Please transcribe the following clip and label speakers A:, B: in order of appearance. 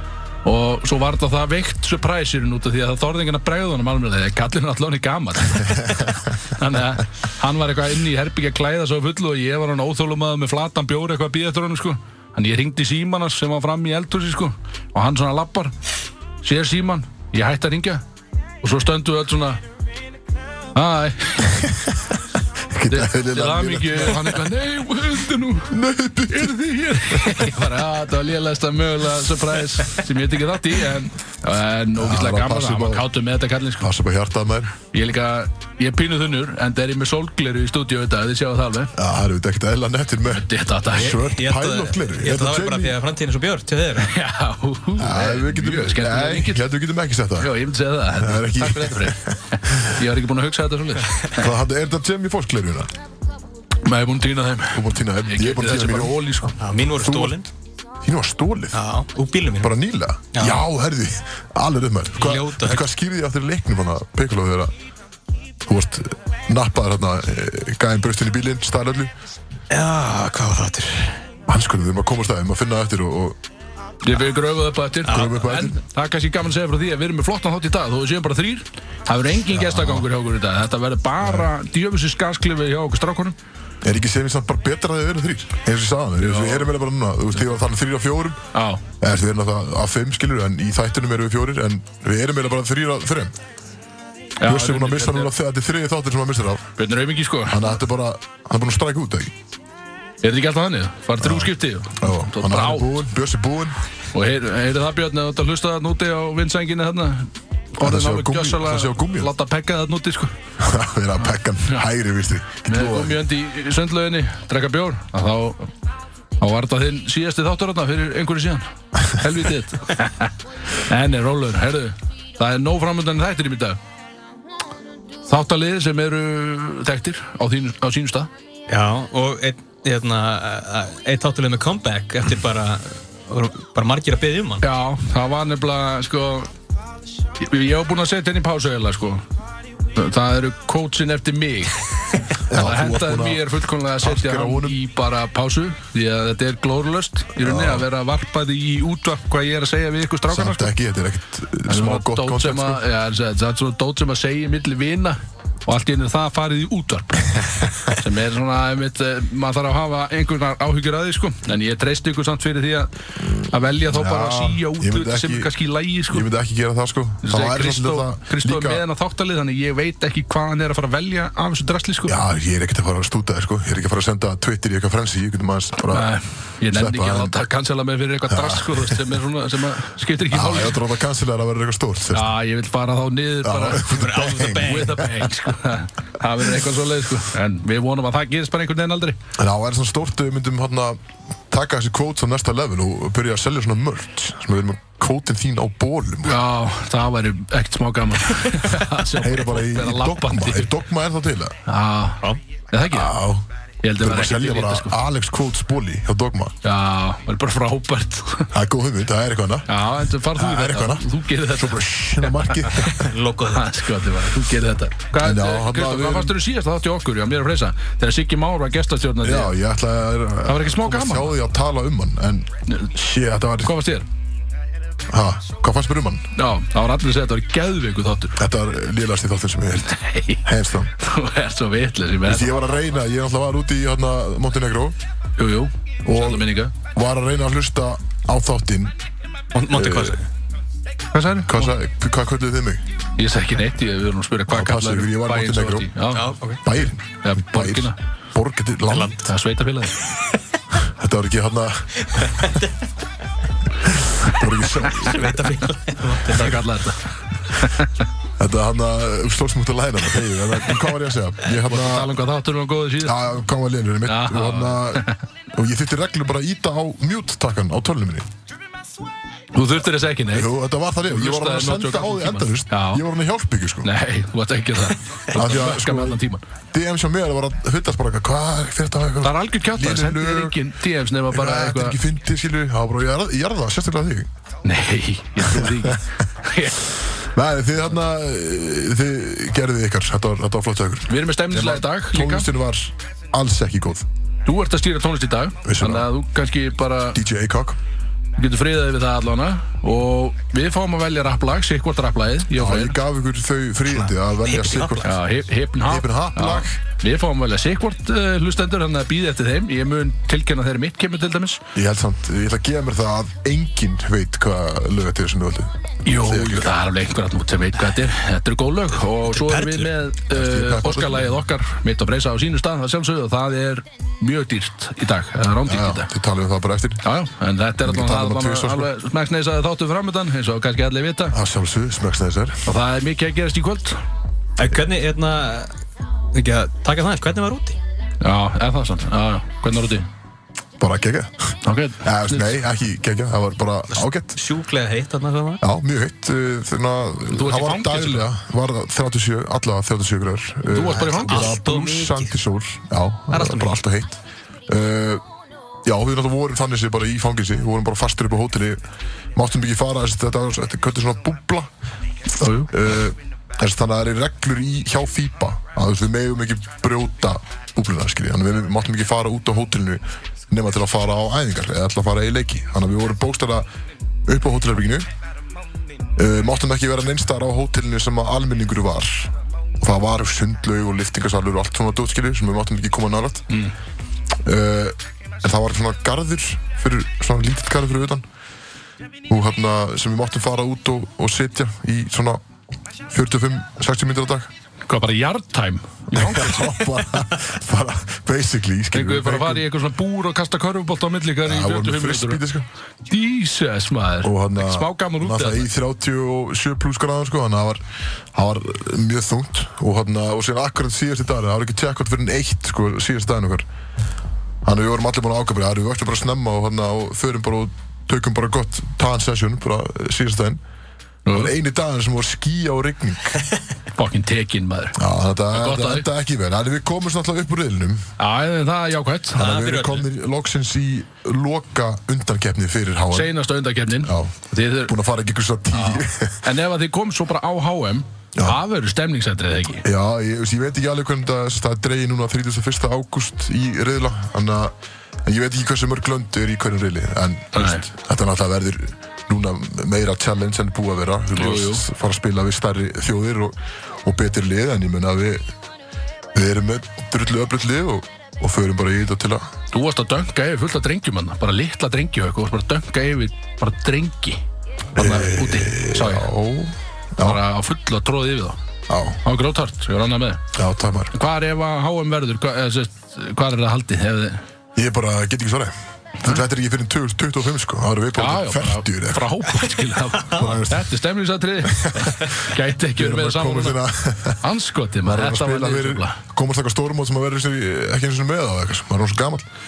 A: og svo var þetta það veikt surpræsirinn út af því að það þorði enginn að bregða honum alveg þegar kallinn er allan í gammal þannig að hann var eitthvað inn í herbyggja klæða svo fullu og ég var hann óþólumaður með flatan bjór eitthvað að býða eftir honum sko þannig ég ringdi símanas sem var fram í eldhúsi sko og hann svona lappar sér síman, ég hætti að ringja og svo stöndu við öll svona Æ,
B: Ekkert
A: til
B: eðlilega
A: aðmyggju og hann eitthvað, nei, hundu nú Nei, er þið hér? Ég bara, já, þetta var lélægsta mögulega surprise sem ég teki þátt í en, en
B: Já,
A: ógíslega
B: bara
A: gaman
B: passa
A: að hann
B: upp
A: var
B: á-
A: kátum með þetta kallinn sko.
B: Passa upp á hjartað mær
A: Ég er líka, ég er pínuð þunnur en það er ég með sólgleru í stúdíu þetta, þið sjáu það alveg
B: Já, það eru ekkert eðla nettir með
A: Þetta, þetta,
B: Svört
C: Ég held að-
B: pæloklir
C: Ég held að það var bara því að framtíðin er svo björn til þeir.
A: já, hú,
B: Við getum,
A: mjög skemmtilega
B: nei,
A: vingill
B: hérna við getum ekki sett það
A: Já, ég myndi segja það,
B: Það er ekki-
A: takk fyrir þetta fyrir Ég var ekki búinn að hugsa þetta svolítið
B: Hvað, hann- Er þetta Jamie Fosklerjuna?
A: Maður er búinn að týna þeim
B: Þú búin að týna þeim,
A: Ég
B: ég er búin að
A: kefti þessi
B: týna
A: bara
B: mínu
A: óli sko
C: Já, mín voru
B: Þú-
C: stólinn.
B: Þínu var stólið
C: Já, úr bílum mín.
B: Bara nýlega? Já,
C: Já.
B: herði, alveg upp með Hva,
C: Ljóta
B: Veitu
C: högg.
B: hvað skýrði ég aftur í leiknum hann að pekula þegar að þú varst eh, nappaður hérna gæðin bröstin í bílinn, stærlallu
C: Já, hvað var það aftur?
B: hans kunni þeim að koma stæðum að finna það eftir og, og
A: Ég fyrir gröfuð upp á eftir
B: Gröfuð upp á
A: En
B: eftir.
A: það er kannski gaman að segja frá því að við erum með flottan þátt í dag Þó við séum bara þrýr Það verður engin gestagangur hjá okkur í dag Þetta verður bara djöfisins gasklifi hjá okkur strákunum
B: Er ekki sem samt bara betra að þið verður þrýr? Eins og ég sagði mér, við erum meira bara núna Þú veist, þið var þannig þrýr á fjórum
A: Já,
B: Eða, Við erum náttúrulega að fimm skilur En í þættunum erum við fjórir En við erum meira bara þrýr á þrjum
A: já
B: Björn er búin að missa núna þegar þetta er þriði þáttir sem hann missir á
A: Björn er auðvitað sko Er
B: Þannig að þetta er bara, hann er búin að stræka út, ekki?
A: þetta ekki alltaf þannig? Far þrjú skipti og-
B: Já,
A: Svo
B: hann
A: bara
B: er
A: á.
B: búinn, Björn er búinn
A: Og heyri heyri það Björn eða þú ert að hlusta þarna úti á vindsænginu þarna
B: Það
A: Orðin
B: sé á
A: alveg
B: gúmmí- það sé á gúmmíu.
A: gjössalega Láta pekka þarna úti sko
B: Það er að pekka hann hægri, vístu
A: með gummiönd í í sundlauginni, drekka bjór að þá, þá var þetta þinn síðasti þáttur þarna fyrir einhverju síðan helvítið en er rólur, herðu það er nóg framöndan þættir í mitt dag þáttalið sem eru þekktir á, þín, á sínum stað
C: Já, og einn hérna, ein tátuleg með comeback eftir bara, bara margir að beðja um hann.
A: já, það var nefnilega sko, ég, ég var búinn að setja henni í pásu eða sko það eru coachin eftir mig það hendaði mér fullkomlega að setja
B: afskera
A: hann
B: honum.
A: í bara pásu því að þetta er glórulöst í rauninni að vera varpað í útvarp hvað ég er að segja við ykkur strákana
B: Samt
A: sko.
B: ekki, þetta er ekkert uh,
A: Það er
B: smá
A: svona
B: gott
A: dót
B: koncept
A: sem
B: sko.
A: að- já, það er- það er svona dót sem að segja millir vina og allt í einu er það farið í útvarp sem er svona, einmitt, eh, maður þarf að hafa einhverjar áhyggjur að því sko en ég treyst ykkur samt fyrir því að, að velja þá bara að
B: Já,
A: síja
B: ég myndi
A: út sem
B: ekki-
A: er kannski í lægi sko
B: Ég myndi ekki gera það, sko Það væri
A: Kristó,
B: svolítið það
A: Kristó er
B: líka-
A: með hennar þáttalið þannig ég veit ekki hvað hann er að fara að velja af þessu drasli sko
B: Já, ég er ekkert að fara að stúta þér, sko Ég er ekki að fara að senda Twitter í eitthvað frensi Ég getum aðeins bara
A: Nei, ég
B: Sleppa
A: nefndi ekki að
B: hann.
A: láta cancela mig fyrir eitthvað drast sko, þú veist, sem, er svona, sem að skiptir ekki
B: Já,
A: máli
B: ég
A: sko.
B: ætla að láta cancelar að vera eitthvað stórt þú veist.
A: Já, ég vil fara þá niður bara
B: with a
C: Out of the
B: bang.
C: bag.
A: with a bang sko. það verður eitthvað svo leið sko. en við vonum að það gerist bara einhvern veginn aldrei
B: En það væri svona stórt ef Við myndum hann taka þessi kvót á næsta level og byrja að selja svona merch sem við erum með kvótin þín á bólum
A: Já, það væri ekkert smá gaman
B: Heyra bara í, í dogma Er dogma er það til það?
A: Já, er það ekki?
B: Já
A: Ég held
B: Við
A: að
B: erum
A: vera
B: að
A: ekki
B: selja
A: til í
B: bara
A: þetta sko
B: Alex Quotes bóli hjá Dogma
A: Já, það er bara frábært
B: Það er góð hugmynd, það er eitthvað hana
A: Já, en þú farð þú
B: Það
A: í
B: er
A: þetta
B: eitthvað,
A: Þú gerir þetta bara
B: Hérna marki
C: Logoð
A: Það er skoði bara, þú gerir þetta Hvað,
B: En já,
A: eh,
B: hann
A: Kristó,
B: var-
A: hvað fannst þú síðast að þátti okkur? Já, mér er að freysa Þegar Siggi Már var gestastjórnandi
B: Já, ég ætla að Það
A: var ekki smá gaman.
B: Þjá því að tala um hann En Shit, þetta var
A: Hvað fannst þér?
B: ha, Hvað fannst mér um hann?
A: Já, það var allir að segja að þetta var geðveiku þáttur
B: Þetta var lélast í þáttin sem ég held
A: Nei,
B: Hands down
A: þú ert svo vitlega sem er
B: Ég var að reyna, ég náttúrulega var úti í hérna Montenegro
A: Jú, jú,
B: Og-
A: sætla minninga
B: Var að reyna að hlusta á þáttin
C: Monte Costa.
A: Eh. Hvað sagðið?
B: Hvað, sagði- hvað kölluðu þið mig?
A: Ég sagði ekki neitt, ég við erum að spyrja hvað
B: Já, passaðu
A: kallar
B: ykkur, ég var í Montenegro.
C: Já,
A: Já,
C: ok.
B: Bærin
A: Já, borgina.
B: Borgina, land
A: það er sveitafélagi
B: Þetta var ekki hérna Þetta var ekki sjálf
A: Þetta kallar þetta
B: Þetta hann að stórsmútt að læra hana hey, en hvað var ég að segja? Ég hann að
A: Tala um hvað þáttur var góðið síðast
B: Já, hvað var lénurinn mitt
A: Já.
B: og, hann að, og ég þurfti reglu bara að íta á mute takkan á tölunum minni
A: Þú þurftir þess ekki, nei
B: Jú, þetta var það reyf Ég var hann að
A: Hlustaði
B: senda á
A: allan
B: því
A: tímann.
B: endanust
A: Já.
B: Ég var hann að hjálpa ykkur sko
A: Nei, þú ert ekki það Þú
B: Af því að,
A: ert að bökka
B: sko,
A: með allan tíman
B: DM sem mér var að hundast bara eitthvað, Hvað fyrir þetta
A: Það
B: eitthvað
A: er algjör kjátt að
B: Línur
A: sendi þér
B: lög.
A: engin DMs nema
B: Bara
A: bara
B: Þetta er
A: eitthvað
B: ekki fyndið skilur Það var bara, ég er- ég er það, sérstaklega þig
A: Nei, ég trúi því ekki
B: Nei, þið hann að Þið gerðið ykkar, þetta var, þetta var flott hjá ykkur
A: Við erum með stemnislega í dag líka
B: Tónlistin var alls ekki góð
A: Þú ert að stýra tónlist í dag
B: Vissulega.
A: Þannig að þú kannski bara
B: DJ Acock
A: getur friðaði við það allana Og við fáum að velja rapplag, sér hvort rapplagið Ég
B: Já,
A: og Freyr
B: ég gaf ykkur þau fríðindi að velja
C: Hippi
B: sig
C: hopp.
B: hvort
A: Já, hip- Hipn Hap
B: Hipn Hap
A: Já.
B: lag.
A: Við fáum vel að sikkvort uh, hlustendur Þannig að býði eftir þeim Ég mun tilkynna þegar mitt kemur til dæmis
B: Ég held samt, ég ætla að gefa mér það að enginn veit hvað lög þetta er sem við völdum.
A: Jú,
B: Þið ekki.
A: jú, það er alveg einhver að múti sem veit hvað þetta er Þetta eru góð lög Og svo erum við
C: perlur.
A: með
B: Þetta
A: uh,
B: er
A: Óskarlægið okkar Mitt og breysa á sínu stað Það sjálfsögðu og Það er mjög dýrt í dag Það er rándýrt
B: Já,
A: í dag
B: þið talum við það bara eftir.
A: Já, já, en þetta er
B: Við
A: allan
B: talum um
A: alveg,
B: tvisvar, sko.
A: alveg smekksneisaði þáttu framöndan eins og kannski allir vita
B: Það sjálfsög, smögsnæðis er.
A: og það er mikið að gerast í kvöld Já,
C: En hvernig, hérna, ekki að taka það eins, hvernig var úti?
A: er það sann, já, já, hvernig er úti?
B: Bara gegja.
A: Ok,
B: Eða, þú veist, nei, ekki gegja, það var bara ágætt.
C: Sjúklega heitt þarna hvað var?
B: Já, mjög heitt. uh, Þannig að
A: Þú varst í
B: það var
A: fangelsi.
B: daglega, var það 37, allavega 37 gráður.
A: Þú varst bara í fangelsi.
C: Allt
B: Það var
C: of mikið.
B: brúsandi sól. Já, það
C: allt of
B: var
C: mikið.
B: bara alltaf heitt. Uh, Já, við náttúrulega vorum þannig sér bara í fangelsi, við vorum bara fastur upp á hóteli, máttum ekki fara, þessi- þetta var þetta er kölluð svona búbla,
A: Jú, jú.
B: uh, þess, þannig að það eru reglur í, hjá FIBA að þú veist, við megum ekki brjóta búbluna skilji, þannig að við máttum ekki fara út á hótelinu nema til að fara á æfingar eða til að fara í leiki þannig að við vorum bókstæða upp á hótelherbygginu uh, máttum ekki vera neinstar á hótelinu sem að almenningur var og það var sundlaug og liftingasalur og allt svona dótskilu sem við máttum ekki koma nálat mm. en það var svona garður fyrir, svona lítill garður fyrir utan og hérna sem við máttum fara út og, og sitja í svona 45-60 myndir á dag
A: Hvað bara yard time?
B: Já, bara, bara basically skilur
A: Fengu
B: við.
A: við bara að fara í eitthvað svona búr og kasta körfubolt á milli ykkar í
B: Það voru
A: 45
B: með frisbíti
A: minútur
B: sko
A: Jesus maður,
B: og hann
A: smá gaman út
B: það
A: eða?
B: í 37 pluss gráðan sko þannig að það var, það var mjög þungt og hann og síðan akkurat síðast í dag það var ekki tjekkot fyrir en eitt sko síðast daginn okkar þannig að við vorum allir búin að ákveða það við vöktum bara snemma og hann og förum bara og tökum bara gott tan session bara eh, síðast daginn það
A: Mm.
B: var eini daginn sem var skýja og rigning já,
A: Fokkin tekin maður
B: þannig að
A: gott
B: þetta-
A: að því.
B: þetta er ekki vel þannig að við komum svona alltaf upp úr reyðinum
A: Já, en það er jákvæmt
B: þannig
C: Það
B: að við
C: fyrir
B: erum komin loksins í loka undankeppni fyrir HM
A: Seinasta undakefnin
B: Já.
A: En
B: búin að fara ekki ykkur svona tíu
A: ef að þið kom svo bara á HM
B: Já.
A: Það verður stemningsættrið eða ekki
B: Já, ég, ég, ég veit ekki alveg hvernig það, það er dreigið núna 31. ágúst í riðla Þannig að en ég veit ekki hversu mörg lönd er í hverjum riðli En þú veist, þetta náttúrulega verður núna meira challenge en búið að vera Þú
A: Jú, jú.
B: veist, fara að spila við stærri þjóðir og, og betri lið En ég mun að við, við erum með drullu öflut lið og, og förum bara í þetta til að
A: Þú varst að dönga yfir fullt af drengjum hann Bara litla drengi og eitthvað Þú varst bara að dönga yfir bara drengi Bara úti, sá ég
B: Já, Eh, já,
A: Bara á fullu að tróði yfir þá
B: já,
A: Það var grótart, ég var annað með
B: já, tæmar
A: Hvar ef að HM verður, hvað, eða, sérst, hvar er það haldið? Hef,
B: Ég bara get ekki svarað Þetta er ekki fyrir 2025 sko, það eru við
A: já,
B: bara
A: já,
B: 40 eða
A: bara
B: eitthvað.
A: frábært, skilja Þetta er stemningsatrið Gæti ekki
B: Við erum
A: verið með
B: að
A: saman
B: komast
A: núna.
B: hérna-
A: Anskotið,
B: maður er
A: maður,
B: að
A: þetta var
B: spila fyrir
A: niðursveifla
B: komast eitthvað stórmót sem að verður sér í- ekki eins og með á eða eitthvað, sko. maður er svo gammal